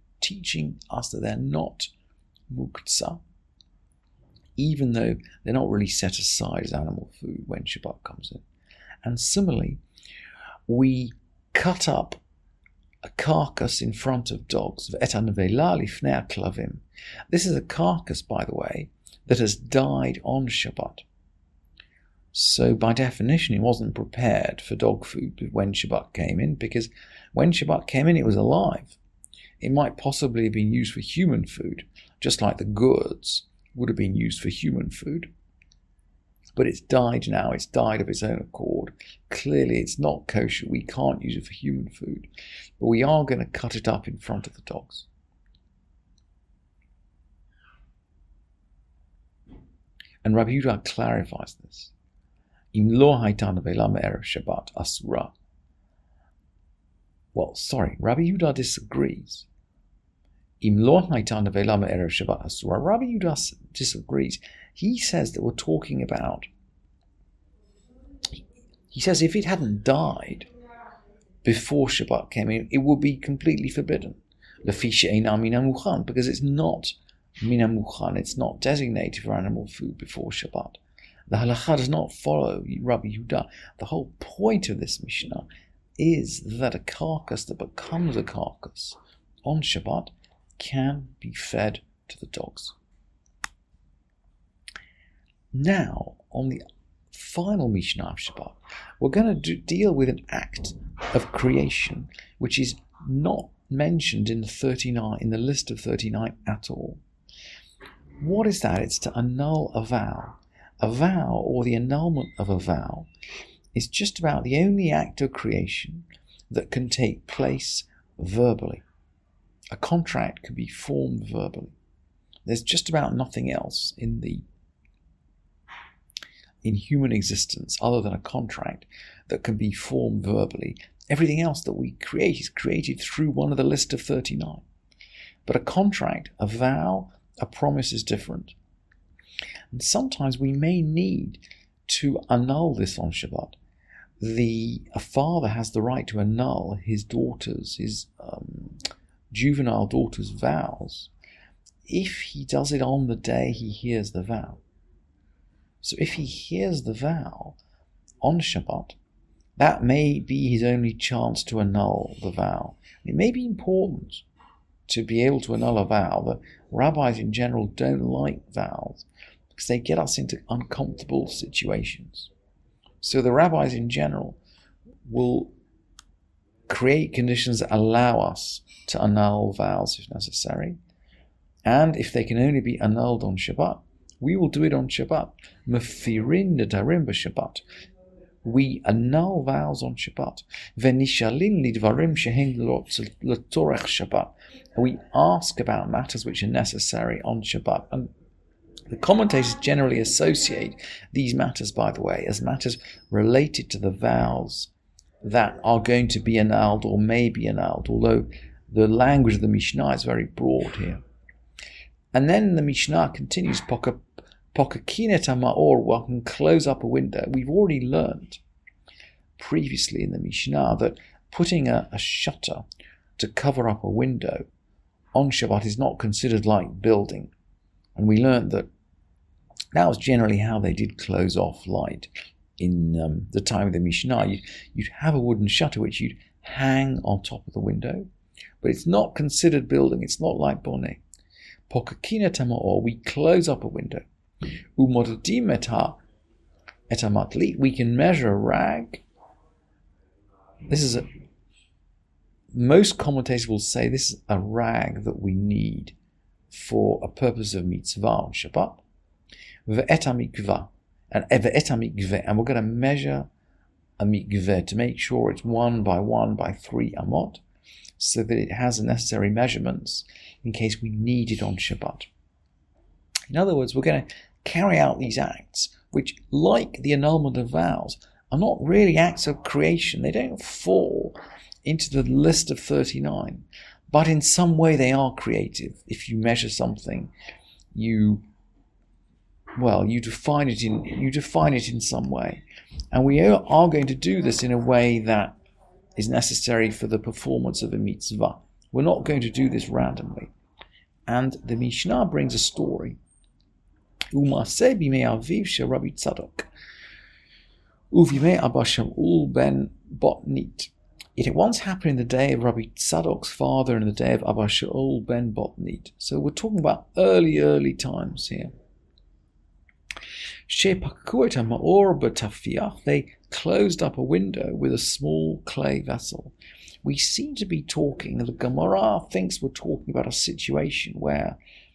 teaching us that they're not muktzah, even though they're not really set aside as animal food when Shabbat comes in. And similarly, we cut up a carcass in front of dogs. This is a carcass, by the way, that has died on Shabbat. So, by definition, it wasn't prepared for dog food when Shabbat came in, because when Shabbat came in, it was alive. It might possibly have been used for human food, just like the goods would have been used for human food. But it's died now, it's died of its own accord. Clearly, it's not kosher. We can't use it for human food. But we are going to cut it up in front of the dogs. And Rabbi Yehuda clarifies this. Im lo Shabbat asura. Well, sorry, Rabbi Yehuda disagrees. Im lo Shabbat asura. Rabbi Yehuda disagrees. He says that we're talking about He says if it hadn't died before Shabbat came in, it would be completely forbidden. Because it's not minamuchan, it's not designated for animal food before Shabbat. The halacha does not follow Rabbi Yehuda. The whole point of this Mishnah is that a carcass that becomes a carcass on Shabbat can be fed to the dogs. Now, on the final Mishnah of Shabbat, we're going to do, deal with an act of creation which is not mentioned in the 39 in the list of 39 at all. What is that? It's to annul a vow. A vow or the annulment of a vow is just about the only act of creation that can take place verbally. A contract can be formed verbally. There's just about nothing else in the in human existence other than a contract that can be formed verbally. Everything else that we create is created through one of the list of 39. But a contract, a vow, a promise is different. And sometimes we may need to annul this on Shabbat. The a father has the right to annul his daughter's, his um, juvenile daughter's vows if he does it on the day he hears the vow. So if he hears the vow on Shabbat, that may be his only chance to annul the vow. It may be important to be able to annul a vow. The rabbis in general don't like vows because they get us into uncomfortable situations. So the rabbis in general will create conditions that allow us to annul vows if necessary. And if they can only be annulled on Shabbat, we will do it on Shabbat. Mefirin nedarim b'Shabbat. We annul vows on Shabbat. Venishalin lidvarim shehen l'tzorech Shabbat. We ask about matters which are necessary on Shabbat. And the commentators generally associate these matters, by the way, as matters related to the vows that are going to be annulled or may be annulled, although the language of the Mishnah is very broad here. And then the Mishnah continues, Pokakinet ma'or, one can close up a window. We've already learned previously in the Mishnah that putting a, a shutter to cover up a window on Shabbat is not considered like building. And we learned that that was generally how they did close off light in um, the time of the Mishnah. You'd, you'd have a wooden shutter which you'd hang on top of the window, but it's not considered building. It's not like boneh. Pokakina or we close up a window. Umordim etamatli, we can measure rag. This is a, most commentators will say this is a rag that we need for a purpose of mitzvah on Shabbat. Ve'etamikva, and eh, ve'etamikve, and we're going to measure a mikveh to make sure it's one by one by three amot, so that it has the necessary measurements in case we need it on Shabbat. In other words, we're going to carry out these acts, which, like the annulment of vows, are not really acts of creation. They don't fall into the list of 39, but in some way they are creative. If you measure something, you well, you define it in you define it in some way, and we are going to do this in a way that is necessary for the performance of a mitzvah. We're not going to do this randomly. And the Mishnah brings a story Umase bimei aviv Rabbi Tzadok. Uvimei Abba Shaul ben Botnit. It once happened in the day of Rabbi Tzadok's father and the day of Abba Shaul ben Botnit. So we're talking about early, early times here. They closed up a window with a small clay vessel. We seem to be talking, the Gemara thinks we're talking about a situation where